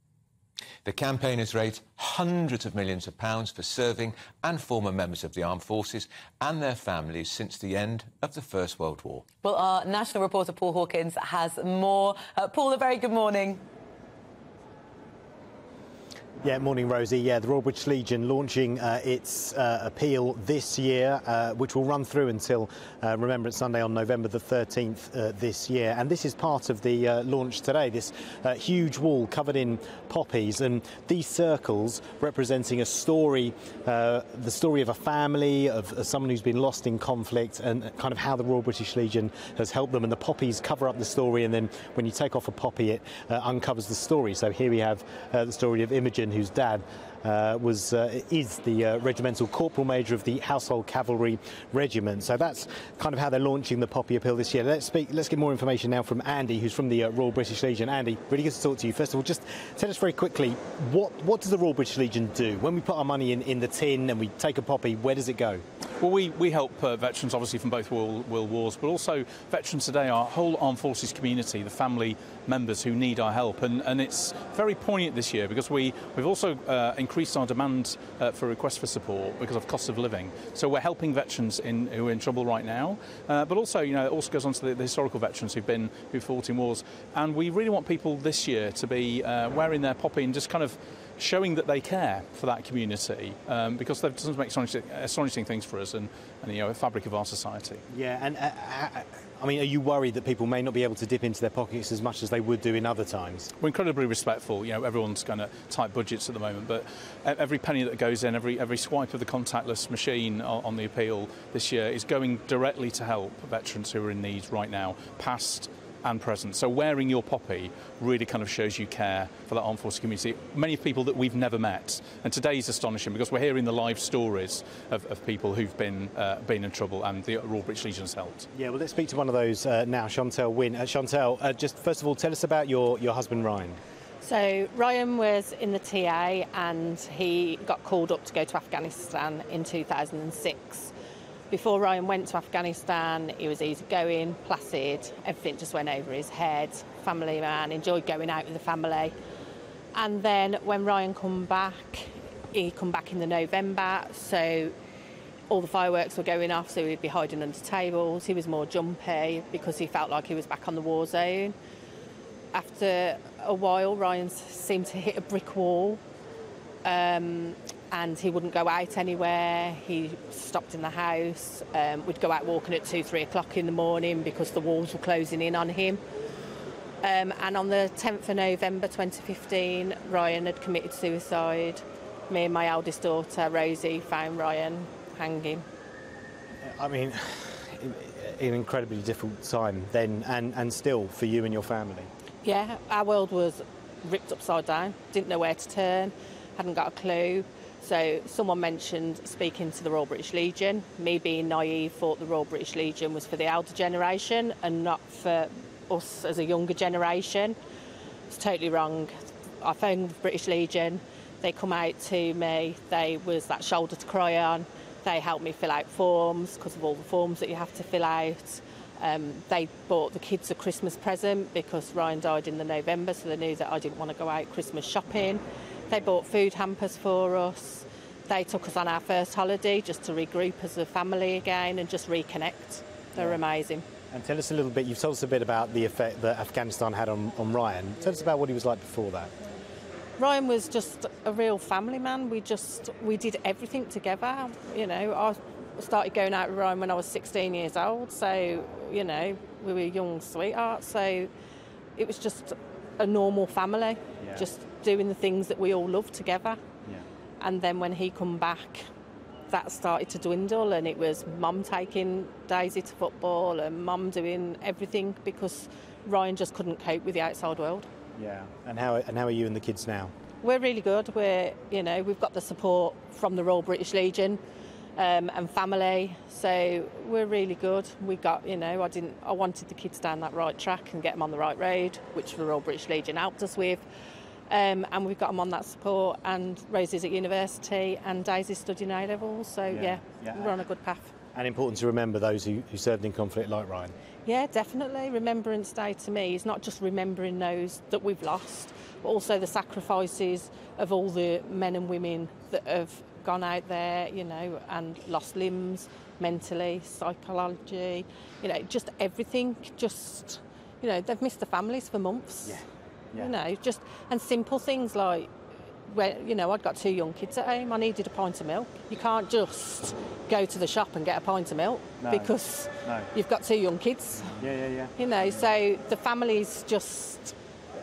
The campaign has raised hundreds of millions of pounds for serving and former members of the armed forces and their families since the end of the First World War. Well, our national reporter Paul Hawkins has more. Uh, Paul, a very good morning. Yeah, morning, Rosie. Yeah, the Royal British Legion launching uh, its uh, appeal this year, uh, which will run through until uh, Remembrance Sunday on November the 13th uh, this year. And this is part of the uh, launch today, this huge wall covered in poppies. And these circles representing a story, the story of a family, of, of, someone who's been lost in conflict, and kind of how the Royal British Legion has helped them. And the poppies cover up the story, and then when you take off a poppy, it uncovers the story. So here we have the story of Imogen whose dad uh, was uh, is the uh, regimental corporal major of the Household Cavalry Regiment. So that's kind of how they're launching the Poppy Appeal this year. Let's speak. Let's get more information now from Andy, who's from the uh, Royal British Legion. Andy, really good to talk to you. First of all, just tell us very quickly what what does the Royal British Legion do when we put our money in, in the tin and we take a poppy? Where does it go? Well, we, we help uh, veterans obviously from both world, world wars, but also veterans today, our whole armed forces community, the family members who need our help. And, and it's very poignant this year because we, we've also uh, increased our demand uh, for requests for support because of cost of living. So we're helping veterans in, who are in trouble right now, uh, but also, you know, it also goes on to the, the, historical veterans who've been, who fought in wars. And we really want people this year to be uh, wearing their poppy and just kind of showing that they care for that community um, because they've done some astonishing, astonishing, things for us and, and, you know, a fabric of our society. Yeah, and uh, uh, I mean, are you worried that people may not be able to dip into their pockets as much as they would do in other times? We're incredibly respectful. You know, everyone's kind of tight budgets at the moment, but every penny that goes in, every every swipe of the contactless machine on, on the appeal this year is going directly to help veterans who are in need right now, past and present. So wearing your poppy really kind of shows you care for that armed forces community. Many people that we've never met. And today is astonishing because we're hearing the live stories of, of people who've been, uh, been in trouble and the Royal British Legion has helped. Yeah, well, let's speak to one of those uh, now, Chantel Wynne. Uh, Chantel, uh, just first of all, tell us about your, your husband, Ryan. So Ryan was in the TA and he got called up to go to Afghanistan in 2006. Before Ryan went to Afghanistan, he was easygoing, placid, everything just went over his head, family man, enjoyed going out with the family. And then when Ryan come back, he come back in the November, so all the fireworks were going off, so he'd be hiding under tables. He was more jumpy because he felt like he was back on the war zone. After a while, Ryan seemed to hit a brick wall. Um, and he wouldn't go out anywhere. He stopped in the house. Um, we'd go out walking at two, three o'clock in the morning because the walls were closing in on him. Um, and on the 10th of November 2015, Ryan had committed suicide. Me and my eldest daughter, Rosie, found Ryan hanging. I mean, an incredibly difficult time then and, and still for you and your family. Yeah, our world was ripped upside down, didn't know where to turn, hadn't got a clue. So someone mentioned speaking to the Royal British Legion. Me being naive thought the Royal British Legion was for the elder generation and not for us as a younger generation. It's totally wrong. I phoned the British Legion. They come out to me. They was that shoulder to cry on. They helped me fill out forms because of all the forms that you have to fill out. Um, they bought the kids a Christmas present because Ryan died in the November, so they knew that I didn't want to go out Christmas shopping. They bought food hampers for us. They took us on our first holiday just to regroup as a family again and just reconnect. They're yeah. amazing. And tell us a little bit, you've told us a bit about the effect that Afghanistan had on, on Ryan. Tell us about what he was like before that. Ryan was just a real family man. We just, we did everything together. You know, I started going out with Ryan when I was 16 years old. So, you know, we were young sweethearts. So it was just a normal family, yeah. just doing the things that we all love together. Yeah. And then when he come back, that started to dwindle, and it was mum taking Daisy to football and mum doing everything because Ryan just couldn't cope with the outside world. Yeah. And how and how are you and the kids now? We're really good. We're you know we've got the support from the Royal British Legion um, and family. So we're really good. We got, you know, I didn't, I wanted the kids down that right track and get them on the right road, which the Royal British Legion helped us with. Um, and we've got them on that support. And Rosie's at university, and Daisy's studying A levels. So yeah, yeah, yeah, we're on a good path. And important to remember those who, who served in conflict like Ryan. Yeah, definitely. Remembrance Day to me is not just remembering those that we've lost, but also the sacrifices of all the men and women that have gone out there, you know, and lost limbs mentally, psychology, you know, just everything. Just, you know, they've missed the families for months. Yeah. Yeah. You know, just and simple things like where you know I'd got two young kids at home. I needed a pint of milk. You can't just go to the shop and get a pint of milk No. because No. you've got two young kids. Yeah, yeah, yeah. You know, so the families just